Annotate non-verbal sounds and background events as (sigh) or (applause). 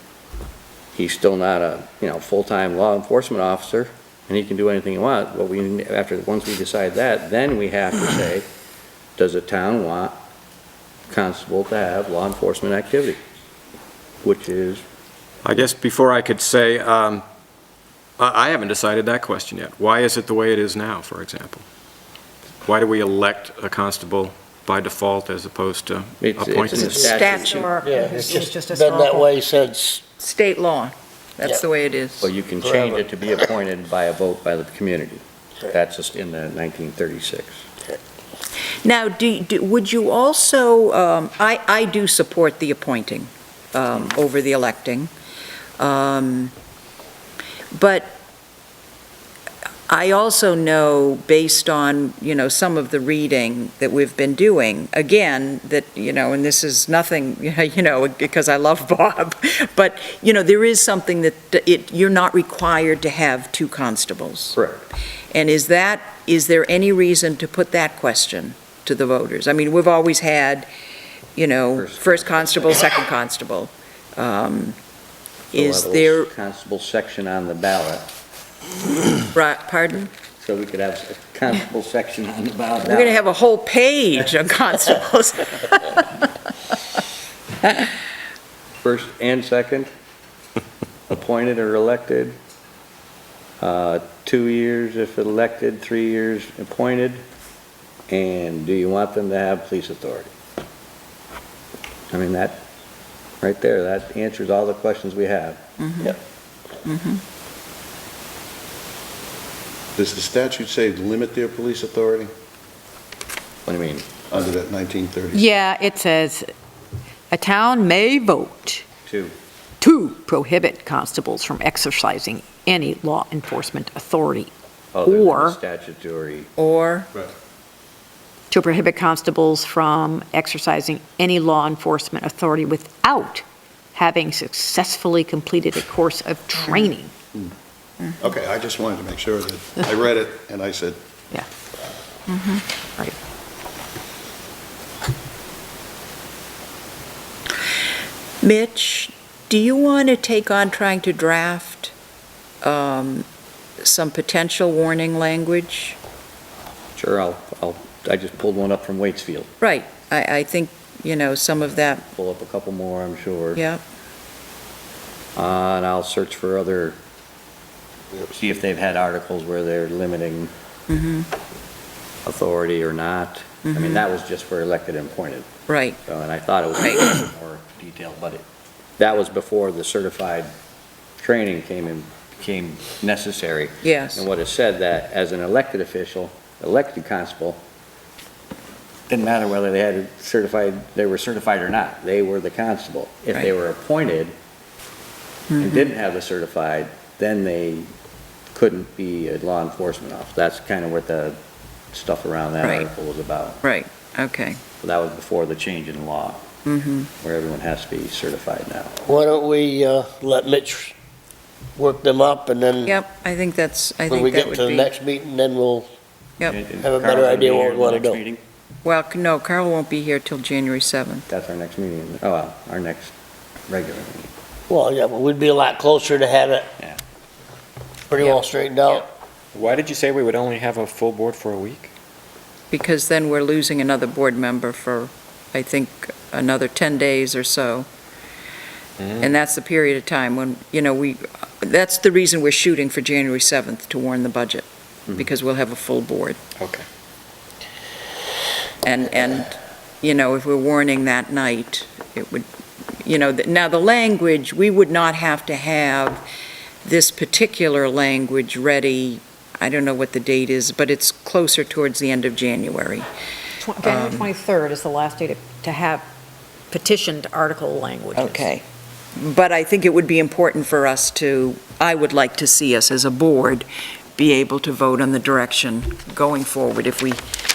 he's still not a, you know, full-time law enforcement officer, and he can do anything he wants, but we, after, once we decide that, then we have to say, does the town want constable to have law enforcement activity? Which is, I guess before I could say, um, I I haven't decided that question yet. Why is it the way it is now, for example? Why do we elect a constable by default as opposed to It's- it's in appointing? the statute, Or Yeah, it's it's it's just just a been that small, way since, state law. That's Yeah. the way it is. but you can change it to be appointed by a vote by the community. That's just in the 1936. Now, do, do- would you also, um, I, I do support the appointing um, over the electing. Um, But I also know, based on, you know, some of the reading that we've been doing, again, that, you know, and this is nothing, (laughs) you know, because I love Bob, (laughs) but, you know, there is something that it, you're not required to have two constables. Correct. And is that, is there any reason to put that question to the voters? I mean, we've always had, you know, First first constable, second constable. Um, We'll Is have a there, little Constable section on the ballot, right, pardon? so we could have a constable section on the ballot. We're going to have a whole page on (laughs) constables. First and (laughs) second, appointed or elected, uh, two years if elected, three years appointed, and do you want them to have police authority? I mean, that, right there, that answers all the questions we have. Does the statute say limit their police authority What do you mean? under that 1930? Yeah, it says, "A town may vote Two. to prohibit constables from exercising any law enforcement authority, other than Or- Oh, Statutory. Or, to prohibit constables from exercising any law enforcement authority without having successfully completed a course of training." Okay, I just wanted to make sure that, I read it and I said, Mitch, do you want to take on trying to draft um, some potential warning language? Sure, I'll, I'll, I just pulled one up from Waitsfield. Right, I, I think, you know, some of that, Pull up a couple more, I'm sure. yeah, Uh, And I'll search for other, see if they've had articles where they're limiting authority or not. I mean, that was just for elected and appointed, right. so, and I thought it was more detailed, but it, that was before the certified training came in, became necessary. Yes. And what it said that as an elected official, elected constable, didn't matter whether they had certified, they were certified or not, they were the constable. If they Right. Mm-hmm. were appointed and didn't have the certified, then they couldn't be a law enforcement officer. That's kind of what the stuff around that Right. article was about. Right, okay. But That was before the change in law, Mhm. where everyone has to be certified now. why don't we uh, let Mitch work them up and then Yep, I think that's, I when think we that get would to the be. next meeting, then we'll, Yep. And- and Have a better Carl's gonna idea be here what we at the wanna next do. meeting? Well, c- no, Carl won't be here till January 7th. That's our next meeting, isn't it? oh, well, our next regular meeting. well, yeah, but we'd be a lot closer to have it Yeah. pretty well straightened out. Why did you say we would only have a full board for a week? because then we're losing another board member for, I think, another 10 days or so. And that's the period of time when, you know, we, that's the reason we're shooting for January 7th to warn the budget, because we'll have a full board. Okay. And, and, you know, if we're warning that night, it would, you know, th- now the language, we would not have to have this particular language ready, I don't know what the date is, but it's closer towards the end of January. Tw- January 23rd is the last day to- to have petitioned article languages. Okay. But I think it would be important for us to, I would like to see us as a board be able to vote on the direction going forward. If we,